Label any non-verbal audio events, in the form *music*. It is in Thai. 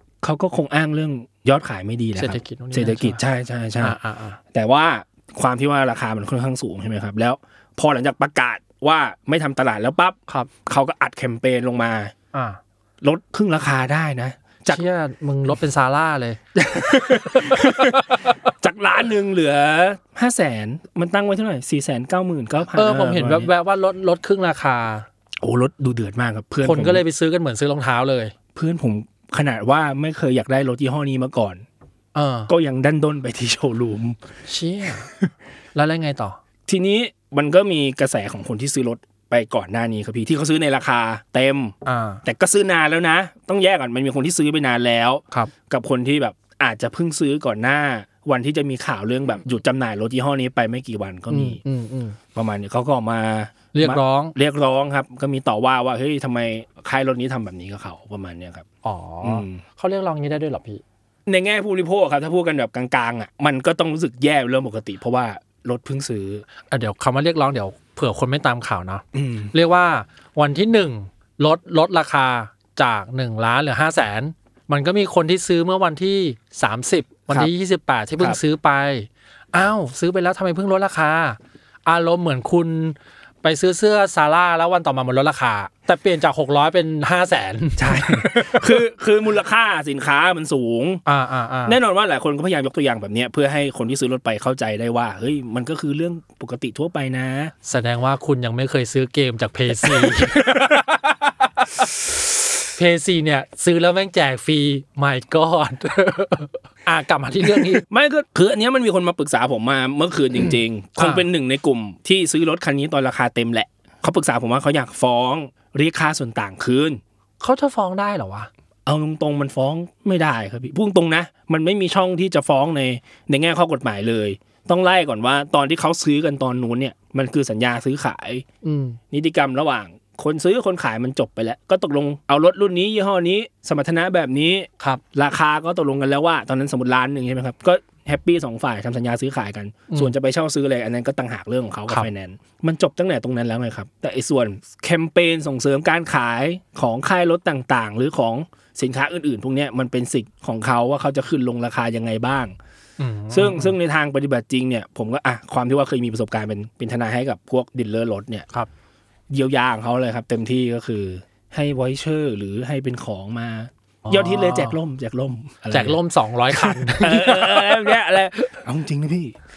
เขาก็คงอ้างเรื่องยอดขายไม่ดีแหละค เศร บ ษฐกิจนู่นนี่ เศรษฐกิจ นั่น ใช่ใช่ใช่ อ่าอ่าอ่า แต่ว่าความที่ว่าราคามันค่อนข้างสูงใช่ไหมครับ แล้วพอหลังจากประกาศว่าไม่ทำตลาดแล้วปั๊บ ครับ เขาก็อัดแคมเปญลงมา อ่า ลดครึ่งราคาได้ *laughs* นะ จาก เชี่ยมึงลดเป็นซาร่าเลย จากล้านหนึ่งเหลือห้าแสนมันตั้งไว้เท่าไหร่สี่แสนเก้าหมื่นเก้าพัน เออผมเห็นแบบแบบๆว่าลดลดครึ่งราคา โอ้รถดูเดือดมากครับเพื่อน คน ผม ก็เลยไปซื้อกันเหมือนซื้อรองเท้าเลย เพื่อนผมขนาดว่าไม่เคยอยากได้รถยี่ห้อนี้มาก่อน เออ ก็ยังดันด้นไปที่โชว์รูม เชี่ย *laughs* แล้วแล้วไงต่อ ทีนี้มันก็มีกระแสของคนที่ซื้อรถไปก่อนหน้านี้ครับพี่ที่เขาซื้อในราคาเต็ม อ่า แต่ก็ซื้อนานแล้วนะ ต้องแยกก่อนมันมีคนที่ซื้อไปนานแล้ว ครับ กับคนที่แบบอาจจะเพิ่งซื้อก่อนหน้า วันที่จะมีข่าวเรื่องแบบหยุดจำหน่ายรถยี่ห้อนี้ไปไม่กี่วันก็มี อืมอืม ประมาณนี้เขาก็ออกมา เรียกร้อง เรียกร้องครับ ก็มีต่อว่าว่าเฮ้ยทำไมค่ายรถนี้ทำแบบนี้กับเขาประมาณเนี้ยครับ อ๋ออ ม เขาเรียกร้องอย่างนี้ได้ด้วยเหรอพี่ ในแง่ผู้บริโภคครับถ้าพูดกันแบบกลางๆอ่ะมันก็ต้องรู้สึกแย่เป็นเรื่องปกติ เพราะว่ารถเพิ่งซื้อ อ่ะเดี๋ยวคำว่าเรียกร้องเดี๋ยวเผื่อคนไม่ตามข่าวเนาะ *laughs* อืม เรียกว่าวันที่หนึ่งลดลดราคาจากหนึ่งล้านเหลือห้าแสน มันก็มีคนที่ซื้อเมื่อวันที่สามสิบวันที่ยี่สิบแปดที่เพิ่งซื้อไป อ้าวซื้อไปแล้วทำไมเพิ่งลดราคา อารมณ์เหมือนคุณไปซื้อเสื้อซาร่าแล้ววันต่อมามันลดราคา แต่เปลี่ยนจากหกร้อยเป็นห้าแสน ใช่ คือคือมูลค่าสินค้ามันสูง อ่าอ่าอ่า แน่นอนว่าหลายคนก็พยายามยกตัวอย่างแบบเนี้ยเพื่อให้คนที่ซื้อรถไปเข้าใจได้ว่าเฮ้ยมันก็คือเรื่องปกติทั่วไปนะ แสดงว่าคุณยังไม่เคยซื้อเกมจากเพซี *laughs* เพซีเนี่ยซื้อแล้วแม่งแจกฟรี my god *laughs* อ่ะกลับมาที่เรื่องนี้ ไม่ก็คืออันเนี้ยมันมีคนมาปรึกษาผมมาเมื่อคืนจริง ๆ คงเป็นหนึ่งในกลุ่มที่ซื้อรถคันนี้ตอนราคาเต็มแหละเขาปรึกษาผมว่าเขาอยากฟ้องเรียกค่าส่วนต่างคืน เขาจะฟ้องได้เหรอวะ เอาตรงๆมันฟ้องไม่ได้ครับพี่พูดตรงๆนะ มันไม่มีช่องที่จะฟ้องในในแง่ข้อกฎหมายเลย ต้องไล่ก่อนว่าตอนที่เขาซื้อกันตอนนู้นเนี่ยมันคือสัญญาซื้อขาย อืม นิติกรรมระหว่าง คนซื้อคนขายมันจบไปแล้ว ก็ตกลงเอารถรุ่นนี้ยี่ห้อนี้สมรรถนะแบบนี้ ครับ ราคาก็ตกลงกันแล้วว่า ตอนนั้นสมมติล้านหนึ่งใช่ไหมครับ ก็แฮปปี้สองฝ่ายทำสัญญาซื้อขายกัน อืม ส่วนจะไปเช่าซื้ออะไรอันนั้นก็ต่างหากเรื่องของเขากับ ครับ ไฟแนนซ์มันจบตั้งแต่ตรงนั้นแล้วไงครับ แต่ไอ้ส่วนแคมเปญส่งเสริมการขายของค่ายรถต่างๆ หรือของสินค้าอื่นๆ พวกเนี้ยมันเป็นสิทธิ์ของเขาว่าเขาจะขึ้นลงราคายังไงบ้าง อืม ซึ่งซึ่งในทางปฏิบัติจริงเนี่ยผมก็อ่ะความที่ว่าเคยมีประสบการณ์เป็นเป็นทนายให้กับพวกดิลเลอร์รถเนี่ย ครับ เยียวยาของเขาเลยครับ เต็มที่ก็คือให้ไวเชอร์หรือให้เป็นของมา อ๋อ ยอดฮิตเลยแจกล่มแจกล่มอะไร แจกล่มสองร้อย *laughs* คัน เออเออเออแบบเนี้ยอะไรเอาจริงนะพี่